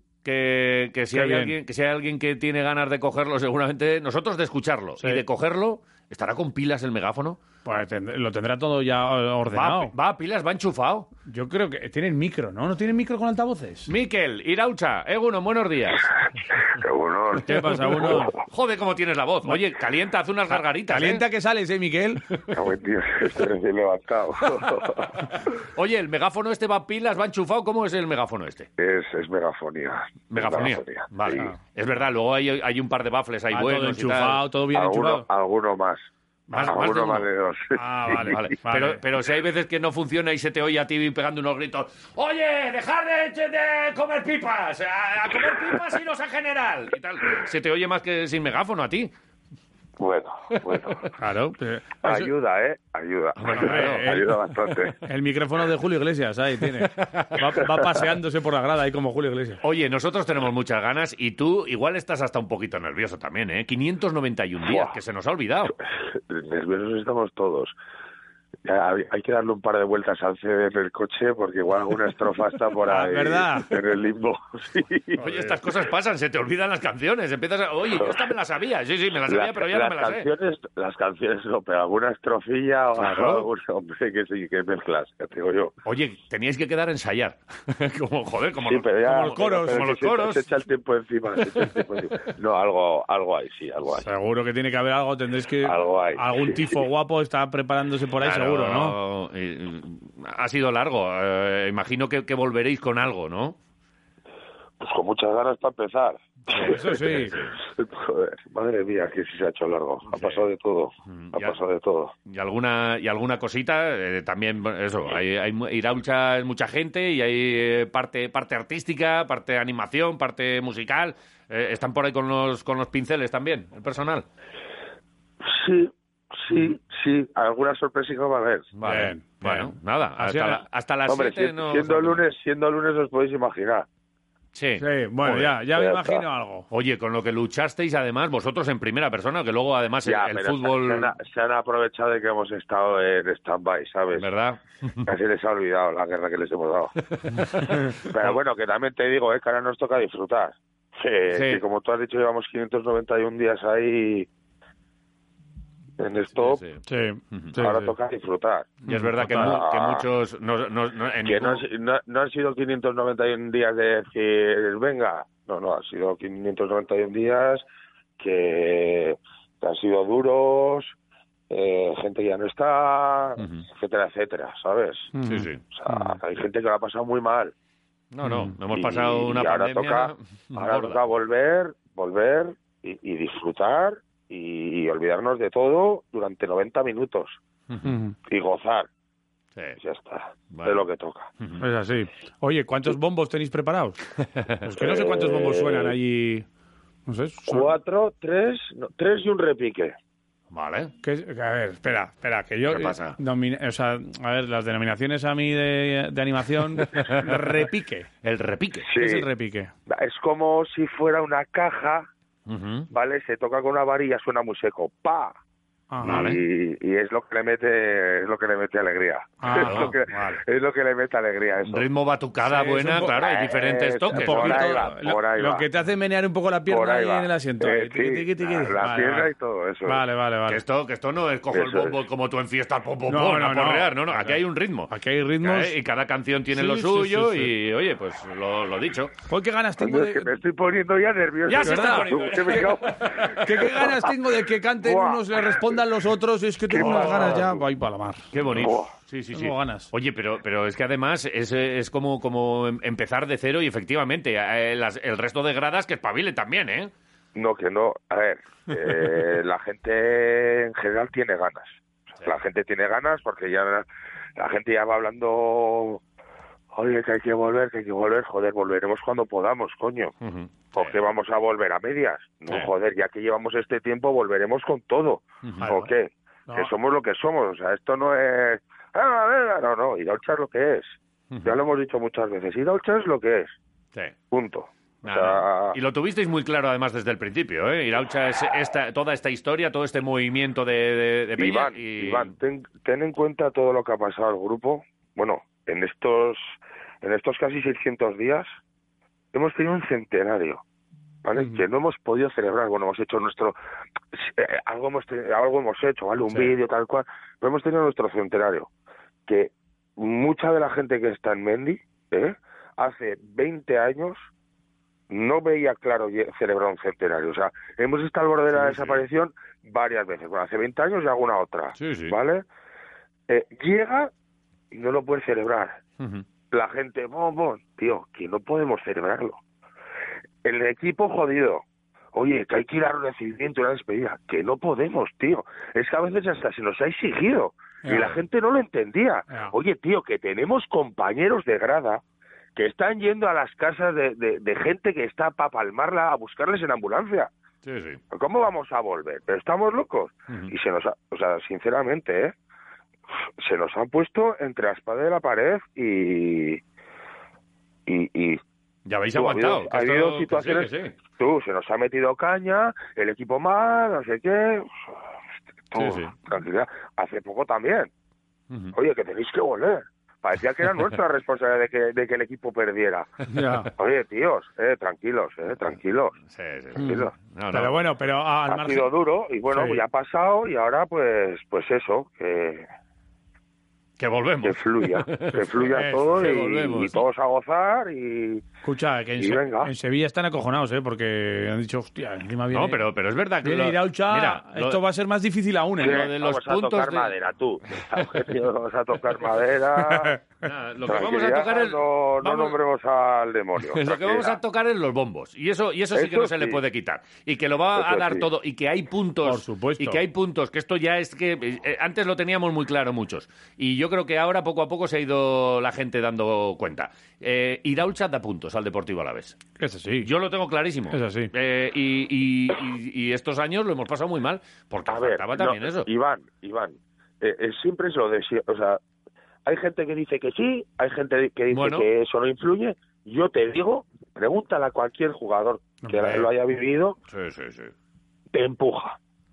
que, que si Qué hay bien. alguien, que si hay alguien que tiene ganas de cogerlo, seguramente nosotros de escucharlo Sí. y de cogerlo, ¿estará con pilas el megáfono? Pues tend- lo tendrá todo ya ordenado. Va, va a pilas, va enchufado. Yo creo que tienen micro, ¿no? ¿No tienen micro con altavoces? Miquel, Iraucha, Eguno, buenos días. Pues, Según ¿Qué pasa, uno? Joder, cómo tienes la voz. Oye, calienta, haz unas gargaritas. ¿eh? Calienta que sales, ¿eh, Miguel? estoy recién levantado. Oye, el megáfono este va a pilas, va enchufado. ¿Cómo es el megáfono este? es, es megafonía. Megafonía. Vale. sí. Es verdad, luego hay, hay un par de baffles ahí Ah, buenos todo y tal. enchufado, todo bien Alguno, enchufado. alguno más. Más- más de alguno uno. más de dos. Ah, Vale, vale. Vale. Pero, pero si hay veces que no funciona y se te oye a ti pegando unos gritos, oye, dejar de, de comer pipas, a, a comer pipas y no a general. Y tal. Se te oye más que sin megáfono a ti. Bueno, bueno. Claro. pero- eso- Pues Ayuda, ¿eh? Ayuda. Bueno, claro. Ayuda bastante. El micrófono de Julio Iglesias, ahí tiene. Va, va paseándose por la grada, ahí como Julio Iglesias. Oye, nosotros tenemos muchas ganas y tú igual estás hasta un poquito nervioso también, ¿eh? 591 días, Buah. que se nos ha olvidado. Nerviosos estamos todos. Ya hay, hay que darle un par de vueltas al CD en el coche porque igual alguna estrofa está por Ah, ahí ¿verdad? en el limbo. Sí. Oye, estas cosas pasan, se te olvidan las canciones, empiezas a... Oye, yo esta me la sabía, sí, sí, me la sabía, La- pero ya no las me la sé. canciones, las canciones no, pero alguna estrofilla o Claro. algún hombre que sí que mezclas, ya te digo yo. Oye, teníais que quedar a ensayar. como, joder, como Sí, los, pero ya- como los pero- coros. pero como los se echa- coros. Se echa el tiempo encima. se echa el tiempo encima. No, algo, algo hay, sí, algo hay. Seguro que tiene que haber algo, tendréis que... Algo hay. Algún tifo guapo está preparándose por ahí, Claro, seguro, ¿no? eh, ha sido largo. eh, imagino que, que volveréis con algo, ¿no? Pues con muchas ganas para empezar. Eso sí. Joder, madre mía, que sí se ha hecho largo. Ha pasado de todo. Ha Mm, ya. pasado de todo. Y alguna, y alguna cosita, eh, también, bueno, eso, hay, hay mu- Iraucha es mucha gente y hay eh, parte, parte artística, parte animación, parte musical. Eh, ¿Están por ahí con los, con los pinceles también, el personal? Sí, Mm. sí, sí. Alguna sorpresa va a haber. Vale. Bien, bueno, bien. nada, hasta, Así era. la- hasta las Hombre, 7 si- no... siendo, lunes, siendo lunes os podéis imaginar. Sí. Sí, bueno, Joder. ya, ya me Ya imagino está. algo. Oye, con lo que luchasteis, además, vosotros en primera persona, que luego, además, el- Ya, el, pero fútbol... se, han, se han aprovechado de que hemos estado en stand-by, ¿sabes? ¿Verdad? Casi les ha olvidado la guerra que les hemos dado. Pero bueno, que también te digo, eh, que ahora nos toca disfrutar. Que, Sí. que como tú has dicho, llevamos 591 días ahí en stop. Sí, sí. Sí, sí, ahora sí. toca disfrutar. Y es verdad que, Total. mu- que muchos no, no- no- en Que ningún- no, han si- no- no han sido 591 días de decir, venga. No, no, han sido 591 días que, que han sido duros, eh, gente que ya no está, Ujú. etcétera, etcétera, ¿sabes? Sí, sí. O sea, hay gente que lo ha pasado muy mal. Mm. No, no, hemos Y- pasado una y ahora pandemia toca- Ahora gorda. toca volver, volver y, y disfrutar y, olvidarnos de todo durante 90 minutos Ujú. y gozar. Sí. Mm. Ya está, Vale. es lo que toca. Es así. Oye, ¿cuántos bombos tenéis preparados? Es que no sé cuántos bombos suenan allí. No sé. son- Cuatro, tres, no, tres y un repique. Vale. que- que, a ver, espera, espera, que yo. ¿Qué pasa? domina- o sea, a ver, las denominaciones a mí de, de animación. repique. El repique. Sí, ¿Qué es el repique? es como si fuera una caja, Ujú. ¿vale? Se toca con una varilla, suena muy seco, ¡pa! Ah, Vale. Y, y es lo que le mete, es lo que le mete alegría. Ah, es, lo que, vale. es lo que le mete alegría eso. Ritmo batucada Sí, es un buena, po- claro, hay diferentes Eh, toques. Un Por poquito, ahí va, lo, por ahí lo va. que te hace menear un poco la pierna Por ahí ahí va. en el asiento. Eh, Tiqui, sí, tiqui, tiqui. la- la Vale, pierna vale. y todo eso. Vale, vale, vale. Que esto, que esto no es cojo el Eso bombo como tú en fiesta, pop, pop, No, pop, no, a no. porrear. no, no, aquí hay un ritmo. ¿Eh? Aquí hay ritmos. Y cada canción tiene Sí, lo sí, suyo sí, sí. y, oye, pues lo, lo dicho. Joder, qué ganas tengo Coño, es de, que me estoy poniendo ya nervioso. Ya se está ¿verdad? poniendo. Se me cago. ¿Qué, qué ganas tengo de que canten Buah. unos, le respondan los otros? Es que tengo Qué unas ganas ya. pasada. Voy para la mar. Qué bonito. Buah. Sí, sí, sí. Tengo ganas. Oye, pero, pero es que además es, eh, es como, como em- empezar de cero y efectivamente eh, las- el resto de gradas que espabile también, ¿eh? No, que no. A ver, eh, la gente en general tiene ganas. La gente tiene ganas porque ya la gente ya va hablando. Oye, que hay que volver, que hay que volver. Joder, volveremos cuando podamos, coño. Ujú. ¿Por qué vamos a volver a medias? No, Sí. joder, ya que llevamos este tiempo, volveremos con todo. ¿O qué? No. Que somos lo que somos. O sea, esto no es. "Ah, venga". No, no, Iraucha es lo que es. Ya lo hemos dicho muchas veces. Iraucha es lo que es. Sí. Punto. Nah, nah. Y lo tuvisteis muy claro además desde el principio, ¿eh? Iraucha es esta, toda esta historia, todo este movimiento de, de, de Peña Iván, y... Iván, ten, ten en cuenta todo lo que ha pasado al grupo. Bueno, en estos, en estos casi 600 días hemos tenido un centenario. ¿Vale? Que no hemos podido celebrar, bueno, hemos hecho nuestro, eh, algo hemos, te- algo hemos hecho, ¿vale? Un Sí. vídeo, tal cual, pero hemos tenido nuestro centenario, que mucha de la gente que está en Mendy, ¿eh? Hace 20 años no veía claro ye- celebrar un centenario, o sea, hemos estado al borde de la Sí, sí. desaparición varias veces, bueno, hace 20 años y alguna otra, Sí, sí. ¿vale? Eh, llega y no lo puede celebrar, Ujú. la gente, bon, bon, tío, que no podemos celebrarlo. El equipo jodido. Oye, que hay que ir a un recibimiento, una despedida. Que no podemos, tío. Es que a veces hasta se nos ha exigido. Y Ya. la gente no lo entendía. Ya. Oye, tío, que tenemos compañeros de grada que están yendo a las casas de, de- de gente que está para palmarla a buscarles en ambulancia. Sí, sí. ¿Cómo vamos a volver? Pero estamos locos. Ujú. Y se nos ha, o sea, sinceramente, ¿eh? se nos han puesto entre la espada y la pared y. Y, y Ya habéis tú, ha habido- aguantado. que ha esto- habido que sí, situaciones- que sí. tú, se nos ha metido caña, el equipo mal, no sé qué. Tú, Sí, sí. tranquilidad. Hace poco también. Ujú. Oye, que tenéis que volver. Parecía que era nuestra responsabilidad de que, de que el equipo perdiera. Ya. Oye, tíos, eh, tranquilos, eh, tranquilos. Sí, sí. tranquilos. No, no. Pero bueno, pero a- al ha margen. sido duro y bueno, Sí. pues ya ha pasado y ahora pues pues eso, que, Que que volvemos. fluya, que fluya Eso, todo que y, volvemos. y todos a gozar y Escucha, que en, Y Se- venga. en Sevilla están acojonados, ¿eh? Porque han dicho, hostia, encima viene. No, pero, pero es verdad que... Viene lo- Iraucha, mira, lo- esto va a ser más difícil aún, ¿eh? Sí. de los vamos a tocar puntos de- madera tú, vamos a tocar madera, nada, lo que vamos a Tranquilidad, tocar es... no, no vamos- nombremos al demonio, Lo que vamos a tranquilidad. tocar es los bombos. Y eso, y eso sí que Eso no se le sí. puede quitar. Y que lo va a Eso dar sí. todo. Y que hay puntos. Por supuesto. Y que hay puntos. Que esto ya es que. eh, eh, antes lo teníamos muy claro muchos. Y yo creo que ahora poco a poco se ha ido la gente dando cuenta. Eh, Iraucha da puntos al Deportivo Alavés. Eso sí. Yo lo tengo clarísimo. Es así. Eh, y, y- y- y estos años lo hemos pasado muy mal. Porque A ver, faltaba no, también eso. Iván, Iván, eh, eh, siempre es lo de, sie- o sea, hay gente que dice que sí, hay gente que dice Bueno. que eso no influye. Yo te digo, pregúntale a cualquier jugador que Hombre. lo haya vivido, Sí, sí, sí. te empuja.